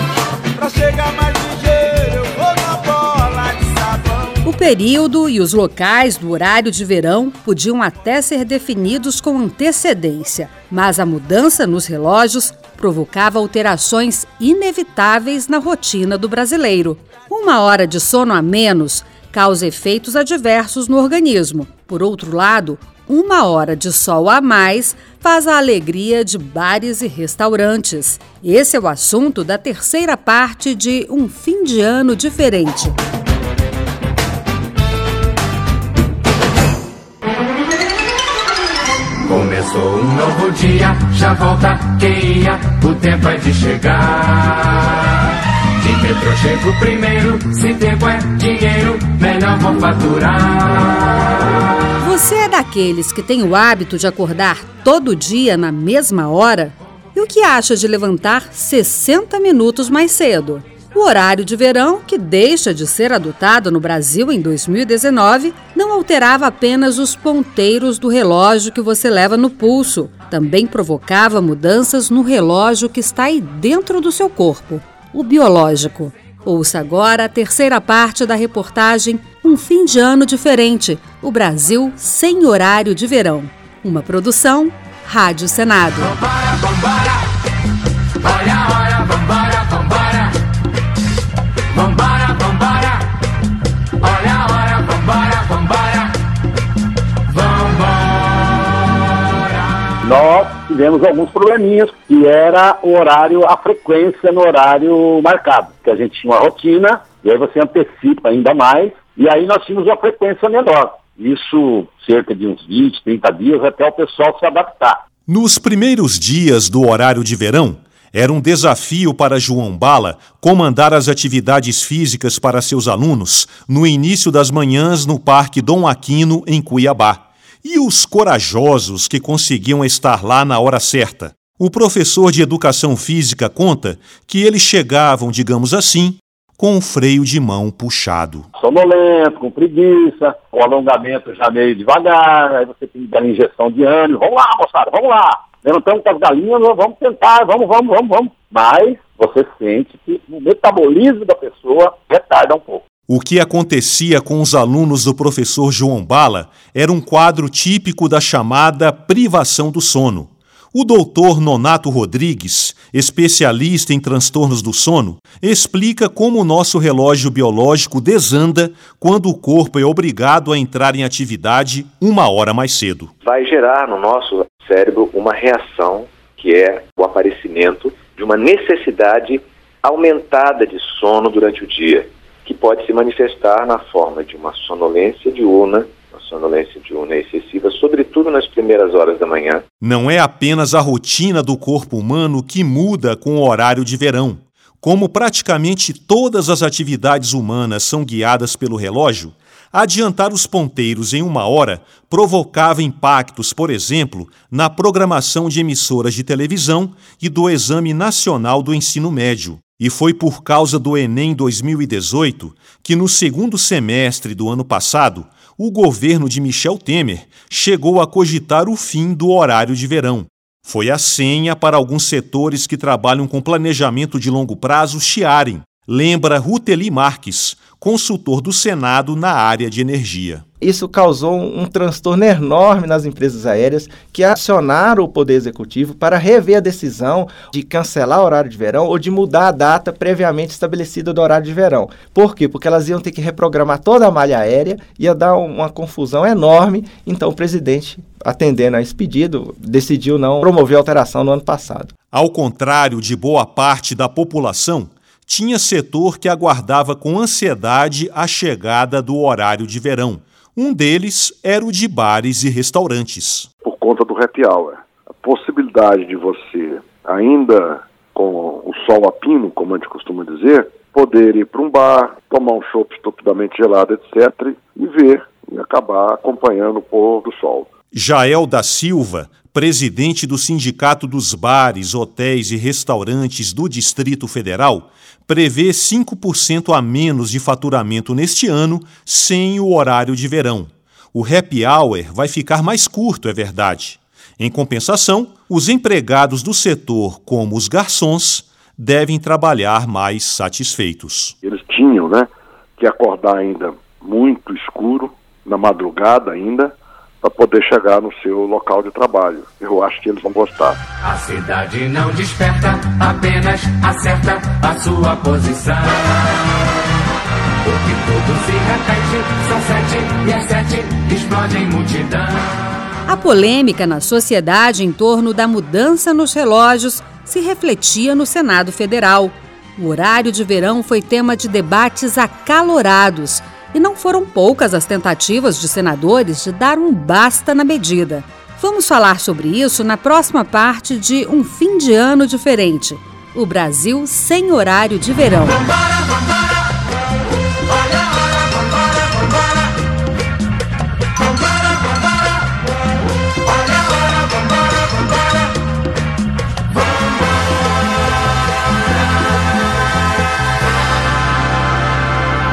Sabão. O período e os locais do horário de verão podiam até ser definidos com antecedência, mas a mudança nos relógios provocava alterações inevitáveis na rotina do brasileiro. Uma hora de sono a menos causa efeitos adversos no organismo. Por outro lado, uma hora de sol a mais faz a alegria de bares e restaurantes. Esse é o assunto da terceira parte de Um Fim de Ano Diferente. Começou um novo dia, já volta quem ia, o tempo é de chegar. De metrô chego primeiro, se tempo é dinheiro, melhor vou faturar. Você é daqueles que tem o hábito de acordar todo dia na mesma hora? E o que acha de levantar 60 minutos mais cedo? O horário de verão, que deixa de ser adotado no Brasil em 2019, não alterava apenas os ponteiros do relógio que você leva no pulso, também provocava mudanças no relógio que está aí dentro do seu corpo, o biológico. Ouça agora a terceira parte da reportagem Um Fim de Ano Diferente O Brasil sem horário de verão. Uma produção Rádio Senado. Olha, olha, tivemos alguns probleminhas, que era o horário, a frequência no horário marcado, que a gente tinha uma rotina, e aí você antecipa ainda mais, e aí nós tínhamos uma frequência menor. Isso cerca de uns 20, 30 dias até o pessoal se adaptar. Nos primeiros dias do horário de verão, era um desafio para João Bala comandar as atividades físicas para seus alunos no início das manhãs no Parque Dom Aquino, em Cuiabá. E os corajosos que conseguiam estar lá na hora certa. O professor de educação física conta que eles chegavam, digamos assim, com o freio de mão puxado. Sonolento, com preguiça, o alongamento já meio devagar, aí você tem que dar injeção de ânimo. Vamos lá, moçada, vamos lá. Levantamos com as galinhas, vamos tentar, vamos, vamos, vamos, vamos. Mas você sente que o metabolismo da pessoa retarda um pouco. O que acontecia com os alunos do professor João Bala era um quadro típico da chamada privação do sono. O doutor Nonato Rodrigues, especialista em transtornos do sono, explica como o nosso relógio biológico desanda quando o corpo é obrigado a entrar em atividade uma hora mais cedo. vai gerar no nosso cérebro uma reação que é o aparecimento de uma necessidade aumentada de sono durante o dia, que pode se manifestar na forma de uma sonolência diurna, uma sonolência diurna excessiva, sobretudo nas primeiras horas da manhã, Não é apenas a rotina do corpo humano que muda com o horário de verão. Como praticamente todas as atividades humanas são guiadas pelo relógio, adiantar os ponteiros em uma hora provocava impactos, por exemplo, na programação de emissoras de televisão e do Exame Nacional do Ensino Médio. E foi por causa do Enem 2018 que, no segundo semestre do ano passado, o governo de Michel Temer chegou a cogitar o fim do horário de verão. Foi a senha para alguns setores que trabalham com planejamento de longo prazo chiarem, lembra Ruteli Marques, consultor do Senado na área de energia. Isso causou um, transtorno enorme nas empresas aéreas que acionaram o Poder Executivo para rever a decisão de cancelar o horário de verão ou de mudar a data previamente estabelecida do horário de verão. Por quê? Porque elas iam ter que reprogramar toda a malha aérea, ia dar uma confusão enorme. Então o presidente, atendendo a esse pedido, decidiu não promover a alteração no ano passado. Ao contrário de boa parte da população, tinha setor que aguardava com ansiedade a chegada do horário de verão. Um deles era o de bares e restaurantes. por conta do happy hour. A possibilidade de você, ainda com o sol a pino, como a gente costuma dizer, poder ir para um bar, tomar um chopp estupidamente gelado, etc., e ver e acabar acompanhando o pôr do sol. Jael da Silva, presidente do Sindicato dos Bares, Hotéis e Restaurantes do Distrito Federal, prevê 5% a menos de faturamento neste ano sem o horário de verão. O happy hour vai ficar mais curto, é verdade. Em compensação, os empregados do setor, como os garçons, devem trabalhar mais satisfeitos. Eles tinham, né, que acordar ainda muito escuro, na madrugada ainda, para poder chegar no seu local de trabalho. Eu acho que eles vão gostar. A cidade não desperta, apenas acerta a sua posição. Porque tudo se repete, são sete e às sete explodem multidão. A polêmica na sociedade em torno da mudança nos relógios se refletia no Senado Federal. O horário de verão foi tema de debates acalorados e não foram poucas as tentativas de senadores de dar um basta na medida. Vamos falar sobre isso na próxima parte de Um Fim de Ano Diferente o Brasil sem horário de verão.